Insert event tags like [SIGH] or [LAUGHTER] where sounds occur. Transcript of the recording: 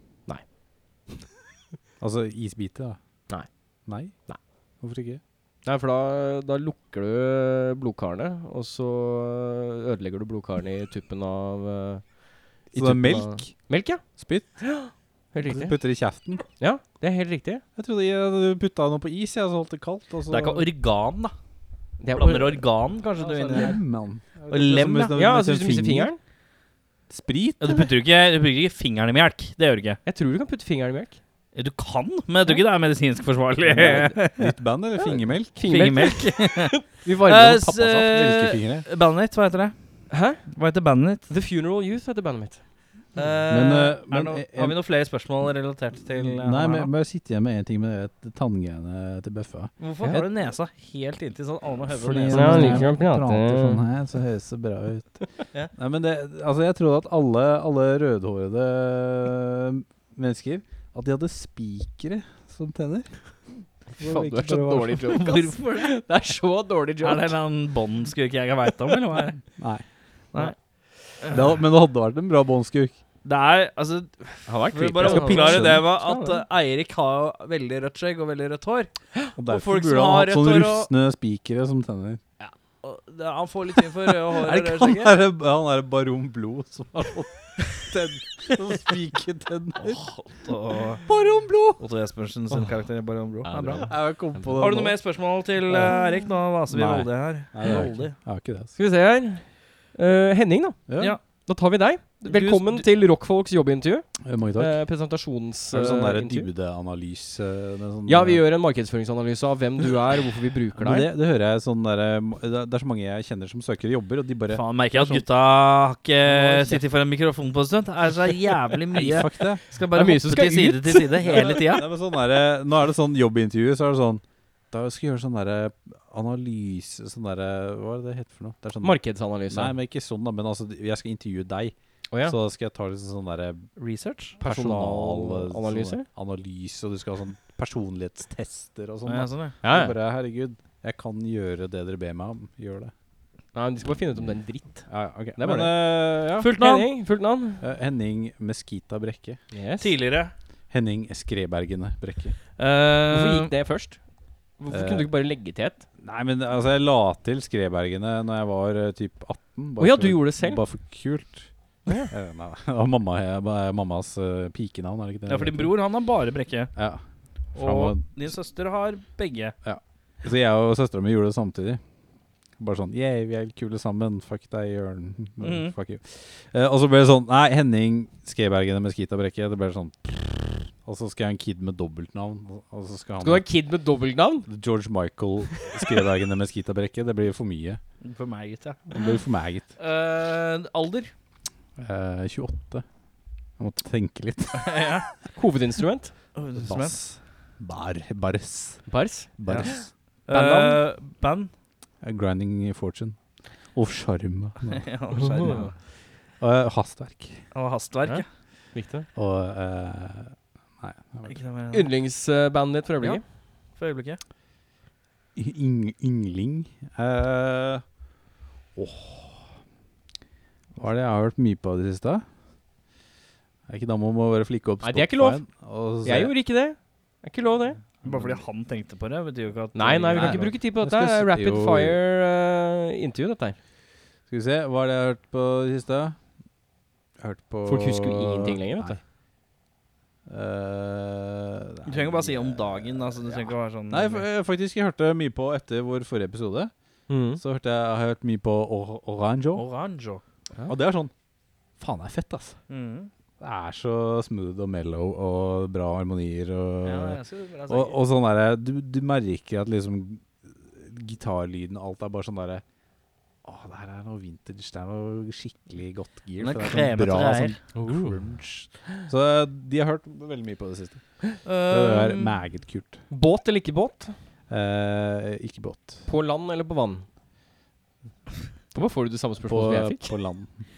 Nei. [LAUGHS] altså isbiter, da? Nei. Nei? Nei. Hvorfor ikke? Nei, for da, da lukker du blodkarene, og så ødelegger du blodkarene i tuppen av eh, i Så det er tuppen melk? Av melk, ja. Spytt? Helt Du riktig. putter i kjeften? Ja, det er helt riktig. Jeg trodde jeg- du putta noe på is, jeg, så holdt det kaldt. Og så Det er ikke organ, da. Det er- Blander organ, kanskje, Ja, du er så inni der. lem, mann. Og lem, ja. Ja, altså hvis du mister fingeren. Sprit? Ja, du putter jo ikke, du putter ikke fingeren i melk. Det gjør du ikke. Jeg tror du kan putte fingeren i melk. Ja, Du kan, men jeg tror ikke det er medisinsk forsvarlig. Nytt band, eller? Fingermelk? eh, [LAUGHS] Fingermelk. [LAUGHS] Vi varmer Eh, opp pappasaft. Melkefingre. Bandet ditt, hva heter det? Hæ? Hva heter bandet ditt? The Funeral Youth heter bandet mitt. Men, eh, er det men, noe- eh, har vi noen flere spørsmål relatert til eh, Nei, han men her, jeg bare sitter igjen med én ting med det tanngreiene til Bøffa. da? Hvorfor Ja. har du nesa helt inntil sånn alle må høve Fordi nesa? Ja, når liker jeg å prate. prater sånn her, så høres det bra ut. Ja. Nei, men det, altså jeg trodde at alle, alle rødhårede mennesker At de hadde spikere som tenner. Faen, du er så dårlig joke, ass. [LAUGHS] Hvorfor det? Det er så dårlig Er det en eller annen båndskurk jeg ikke veit om, eller hva er det? Nei. Nei. Det hadde, men det hadde vært en bra båndskurk. [LAUGHS] Det er, altså, Har vært for å bare Jeg skal pitche oppklare den. det med Skal at eh, Eirik har jo veldig rødt skjegg og veldig rødt hår. Og Og derfor folk som burde han har hatt rødt sånne hår og- rustne spikere som tenner. Og det- han får litt inn for [LAUGHS] røde [LAUGHS] Er hår og det røde ikke han skjegget. derre han derre Baron Blod som har [LAUGHS] fått tenn- som spikertenner? Og Baron Blod! Otto Jespersen sin karakter i Baron Bro. Ja, er bra. bra. Jeg kom på det Har du nå. noe mer spørsmål til eh, Eirik? Nå vaser vi Nei. veldig her. Nei, det har jeg Veldig. ikke. Jeg har ikke det. altså. Skal vi se her. Eh, Henning, da. Ja. Da tar vi deg. Velkommen Du- til Rockfolks jobbintervju. Eh, Mange takk. er Uh, det sånn der Presentasjonsintervju. dybdeanalyse med sånn ja, vi gjør en markedsføringsanalyse av hvem du er, og hvorfor vi bruker Men deg. det, det hører jeg sånn der, eh, Det det er så mange jeg kjenner som søker jobber, og de bare Faen, merker jeg at gutta har ikke sittet foran mikrofon på en stund. Det er så jævlig mye. Fuck det. Skal bare Det er mye hoppe som til skal [LAUGHS] side til side hele tida. Nei, men sånn der, eh, nå er det sånn jobbintervju, så er det sånn Da skulle jeg gjøre sånn derre analyse Sånn derre Hva er det det heter for noe? Det er sånn, Markedsanalyse. Nei, men ikke sånn, da. Men altså, jeg skal intervjue deg. Å ja. Så da skal jeg ta litt sånn derre Research? personal- Personalanalyse? sånn der Analyse, og du skal ha sånn personlighetstester og sånn. Ja, da. sånn, ja. ja, Jeg ja. bare, herregud, jeg kan gjøre det dere ber meg om. Gjør det. Nei, men De skal bare finne ut om det er en dritt. Ja, ja, ok. Det er bare Men, eh, ja. Fullt navn. Henning, fullt navn. Eh, Henning Meskita Brekke. Yes. Tidligere. Henning Skrebergene Brekke. Hvorfor Uh, gikk det først? Hvorfor Eh. kunne du ikke bare legge til et? Nei, men altså, jeg la til Skrebergene når jeg var eh, typ 18. Å ja, for- du gjorde det selv? Bare for kult. Eh, Nei, [LAUGHS] det var mamma, jeg, bare- mammas eh, pikenavn, er det ikke det? Ja, for din bror han har bare brekke. Ja. Og din søster har begge. Så jeg og søstera mi gjorde det samtidig. Bare sånn Yeah, vi er kule sammen. Fuck deg, Jørn. Mhm. Fuck you. Eh, og så ble det sånn Nei, Henning Skrebergene med skitabrekke. Det ble sånn Og så skal jeg ha en kid med dobbeltnavn. og- Og så skal han Skal du ha en kid med dobbeltnavn? George Michael Skrebergene med skitabrekke. Det blir for mye. For meg, gitt. Ja. Det blir for meg, gitt. Eh, alder. Eh, 28. Jeg måtte tenke litt. Hovedinstrument? Bass. Bar. Bars. Bars? Bars. Eh, band. [LAUGHS] Eh, Grinding Fortune. Og sjarm. ja, skjerm, ja. Og hastverk. Og hastverk. Ja. Ja. Viktig. Og eh, Nei. jeg vet ikke. Ikke noe mer Yndlingsbandet ditt for øyeblikket? for øyeblikket. Yng- Yngling eh, Åh Hva er det jeg har hørt mye på i det siste? Er ikke da man må bare flikke opp Nei, det er ikke lov. Spotify-en, og så se- Jeg gjorde ikke det. Det er ikke lov, det. Bare fordi han tenkte på det, betyr jo ikke at Nei, nei, vi kan Nei, ikke men- bruke tid på Jeg skal dette. Det er s- Rapid jo. fire-intervju, dette her. Skal vi se, hva er det jeg har hørt på i det siste? Jeg har hørt på Folk husker jo ingenting lenger, vet du. Du trenger bare si om dagen. Altså, du trenger ikke være sånn Eh, Nei, fa- eh, faktisk jeg hørte mye på etter vår forrige episode Mm. Så hørte jeg, jeg har hørt mye på Or eh, Oranjo Orange. Og det er sånn, faen det er fett ass Mm. Det er så smooth og mellow og bra harmonier og, Ja, altså, jeg skal bare si- Øh, og, og sånn derre du, du merker at liksom gitarlyden og alt er bare sånn derre Å, det her er noe vintage. Det er noe skikkelig godt gir. Men for det er sånn kremete bra greier. sånn Oh. crunch. Så de har hørt veldig mye på det siste. Det er Um, meget kult. Båt eller ikke båt? Eh, ikke båt. På land eller på vann? Hvorfor får du det samme På, spørsmålet som jeg fikk? på land.